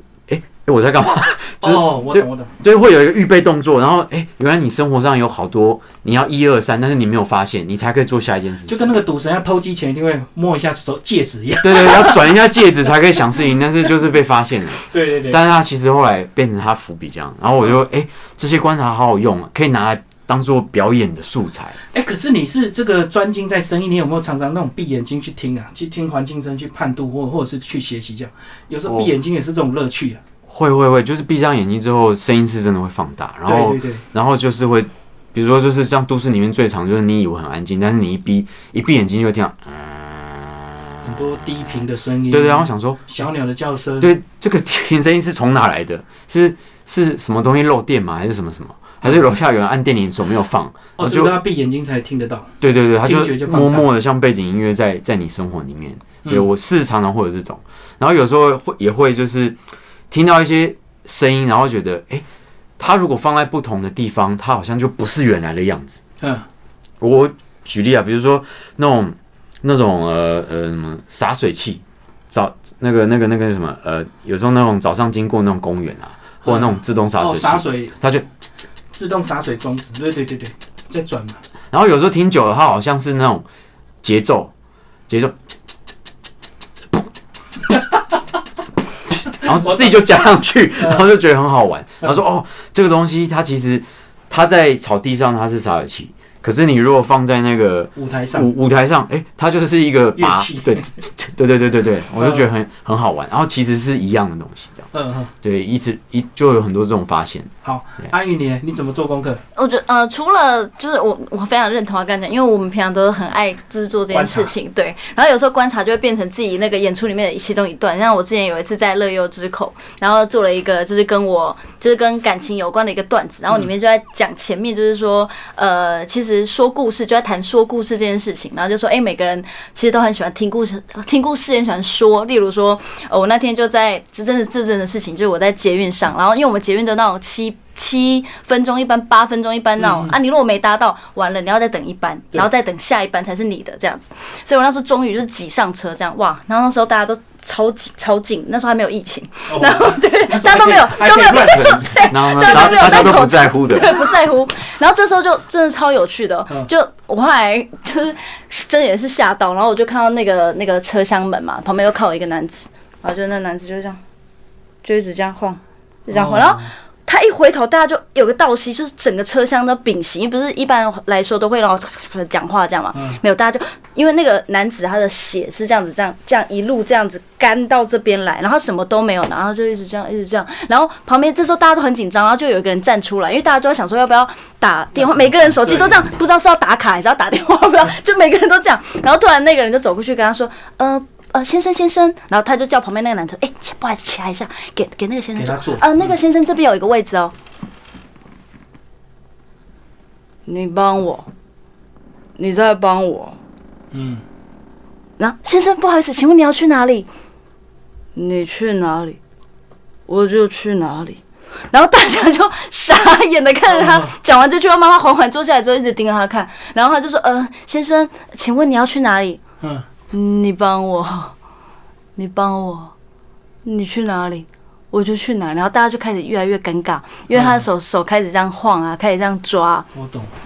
哎、诶我在干嘛？ 就是哦，我对懂我懂，就是会有一个预备动作，然后哎、诶原来你生活上有好多你要一二三，但是你没有发现，你才可以做下一件事情。就跟那个赌神要偷鸡前一定会摸一下手戒指一 样，对对，对要转一下戒指才可以想事情，但是就是被发现了。对对对，但是他其实后来变成他伏笔这样，然后我就哎、诶这些观察好好用，啊，可以拿来当做表演的素材。 哎、可是你是这个专精在生意，你有没有常常那种闭眼睛去听啊，去听环境声去判读，或或者是去学习这样？有哦时候闭眼睛也是这种乐趣啊。会会会，就是闭上眼睛之后，声音是真的会放大，然后对对对，然后就是会，比如说就是像都市里面最常就是你以为很安静，但是你一闭一闭眼睛就会听到，嗯，很多低频的声音，对对，然后想说，小鸟的叫声，，对这个听声音是从哪来的？是是什么东西漏电吗？还是什么什么？还是楼下有人按电铃手没有放？哦，我这就个要闭眼睛才听得到。对对对，它听觉就就放大默默的像背景音乐在在你生活里面。对嗯我是常常会有这种，然后有时候会也会就是听到一些声音，然后觉得诶，它如果放在不同的地方，它好像就不是原来的样子。嗯，我举例啊，比如说那种那种呃呃什么洒水器，早那个那个那个什么呃，有时候那种早上经过那种公园啊，或者那种自动洒哦，水器，洒水它就自动洒水装置，对对对对，在转嘛。然后有时候听久了，它好像是那种节奏节奏， 然后自己就加上去，嗯然后就觉得很好玩。然后说哦，这个东西它其实它在草地上它是洒水器，可是你如果放在那个舞台上，嗯舞舞台上，哎、它就是一个乐拔器，对， 对对对对对，嗯我就觉得很很好玩。然后其实是一样的东西，这样嗯嗯，对，一直一就有很多这种发现。好对，安宇你你怎么做功课？我觉得呃，除了就是我我非常认同啊，刚才讲，因为我们平常都很爱就是做这件事情，对。然后有时候观察就会变成自己那个演出里面的其中一段。像我之前有一次在乐悠之口，然后做了一个就是跟我就是跟感情有关的一个段子，然后里面就在讲前面就是说呃，其实说故事就在谈说故事这件事情，然后就说哎、每个人其实都很喜欢听故事，听故事也喜欢说。例如说，呃，我那天就在这真的这真的事情，就是我在捷运上，然后因为我们捷运的那种七。七分钟一班，八分钟一班那种、嗯啊，你如果没搭到，完了你要再等一班，对然后再等下一班才是你的这样子。所以我那时候终于就是挤上车这样，哇！然后那时候大家都超紧超紧，那时候还没有疫情，哦然后对，大家都没有还都可没以有乱整，然后呢，对大都没有大家都戴口不在 乎的，对，不在乎。然后这时候就真的超有趣的哦、嗯就我后来 就是真的也是吓到，然后我就看到那个那个车厢门嘛，旁边又靠我一个男子，然后就那男子就这样，就一直这样晃，就这样晃， 哦然后。他一回头，大家就有个倒吸，就是整个车厢都屏息，因为不是一般来说都会然后 讲话这样嘛，嗯没有，大家就因为那个男子他的血是这样子，这样这样一路这样子干到这边来，然后什么都没有，然后就一直这样一直这样，然后旁边这时候大家都很紧张，然后就有一个人站出来，因为大家都在想说要不要打电话，每个人手机都这样，不知道是要打卡还是要打电话，不知道，就每个人都这样，然后突然那个人就走过去跟他说，呃。呃，先生，先生，然后他就叫旁边那个男的，哎、起不好意思，起来一下，给给那个先生给他坐呃，那个先生这边有一个位置哦，你帮我，你在帮我。嗯，然后先生，不好意思，请问你要去哪里？你去哪里，我就去哪里。然后大家就傻眼的看着他嗯讲完这句话，妈妈缓缓坐下来之后一直盯着他看，然后他就说：“呃，先生，请问你要去哪里？嗯，你帮我，你帮我，你去哪里？我就去哪里。”然后大家就开始越来越尴尬，因为他的手、手开始这样晃啊，开始这样抓啊、我懂，